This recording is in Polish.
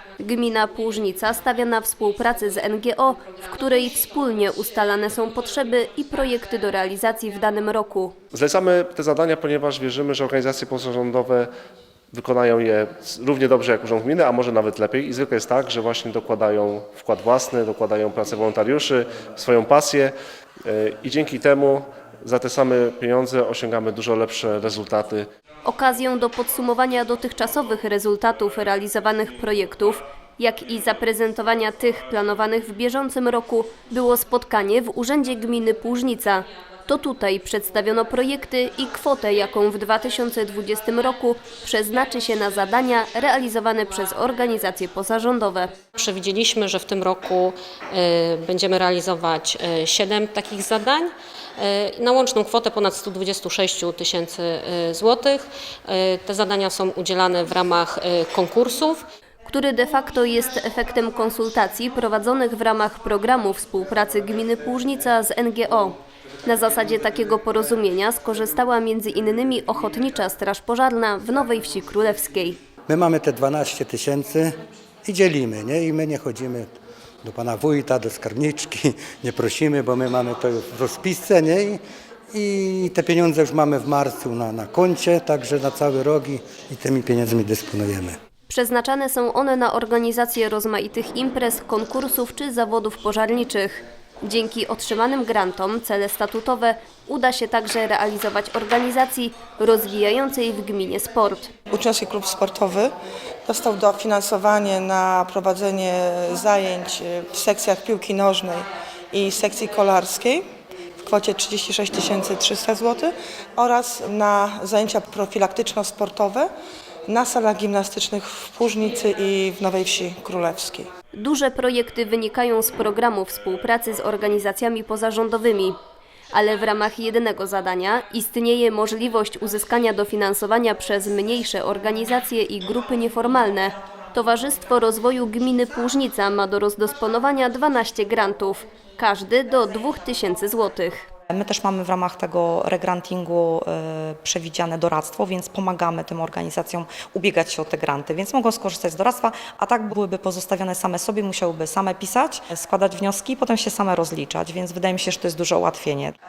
Gmina Płużnica stawia na współpracę z NGO, w której wspólnie ustalane są potrzeby i projekty do realizacji w danym roku. Zlecamy te zadania, ponieważ wierzymy, że organizacje pozarządowe wykonają je równie dobrze jak Urząd Gminy, a może nawet lepiej. I zwykle jest tak, że właśnie dokładają wkład własny, dokładają pracę wolontariuszy, swoją pasję yy, i dzięki temu za te same pieniądze osiągamy dużo lepsze rezultaty. Okazją do podsumowania dotychczasowych rezultatów realizowanych projektów, jak i zaprezentowania tych planowanych w bieżącym roku było spotkanie w Urzędzie Gminy Płużnica. To tutaj przedstawiono projekty i kwotę, jaką w 2020 roku przeznaczy się na zadania realizowane przez organizacje pozarządowe. Przewidzieliśmy, że w tym roku y, będziemy realizować 7 takich zadań y, na łączną kwotę ponad 126 tysięcy y, złotych. Y, Te zadania są udzielane w ramach y, konkursów. który de facto jest efektem konsultacji prowadzonych w ramach programu współpracy gminy Płużnica z NGO. Na zasadzie takiego porozumienia skorzystała między innymi Ochotnicza Straż Pożarna w Nowej Wsi Królewskiej. My mamy te 12 tysięcy i dzielimy, nie? I my nie chodzimy do pana wójta, do skarbniczki, nie prosimy, bo my mamy to już w rozpisce, nie? I, i te pieniądze już mamy w marcu na, na koncie, także na cały rok i, i tymi pieniędzmi dysponujemy. Przeznaczane są one na organizację rozmaitych imprez, konkursów czy zawodów pożarniczych. Dzięki otrzymanym grantom cele statutowe uda się także realizować organizacji rozwijającej w gminie sport. Uczniowski Klub Sportowy dostał dofinansowanie na prowadzenie zajęć w sekcjach piłki nożnej i sekcji kolarskiej w kwocie 36 300 zł oraz na zajęcia profilaktyczno-sportowe na salach gimnastycznych w Płużnicy i w Nowej Wsi Królewskiej. Duże projekty wynikają z programu współpracy z organizacjami pozarządowymi, ale w ramach jednego zadania istnieje możliwość uzyskania dofinansowania przez mniejsze organizacje i grupy nieformalne. Towarzystwo Rozwoju Gminy Płużnica ma do rozdysponowania 12 grantów, każdy do 2000 złotych. My też mamy w ramach tego regrantingu e, przewidziane doradztwo, więc pomagamy tym organizacjom ubiegać się o te granty, więc mogą skorzystać z doradztwa, a tak byłyby pozostawione same sobie, musiałyby same pisać, składać wnioski i potem się same rozliczać, więc wydaje mi się, że to jest duże ułatwienie.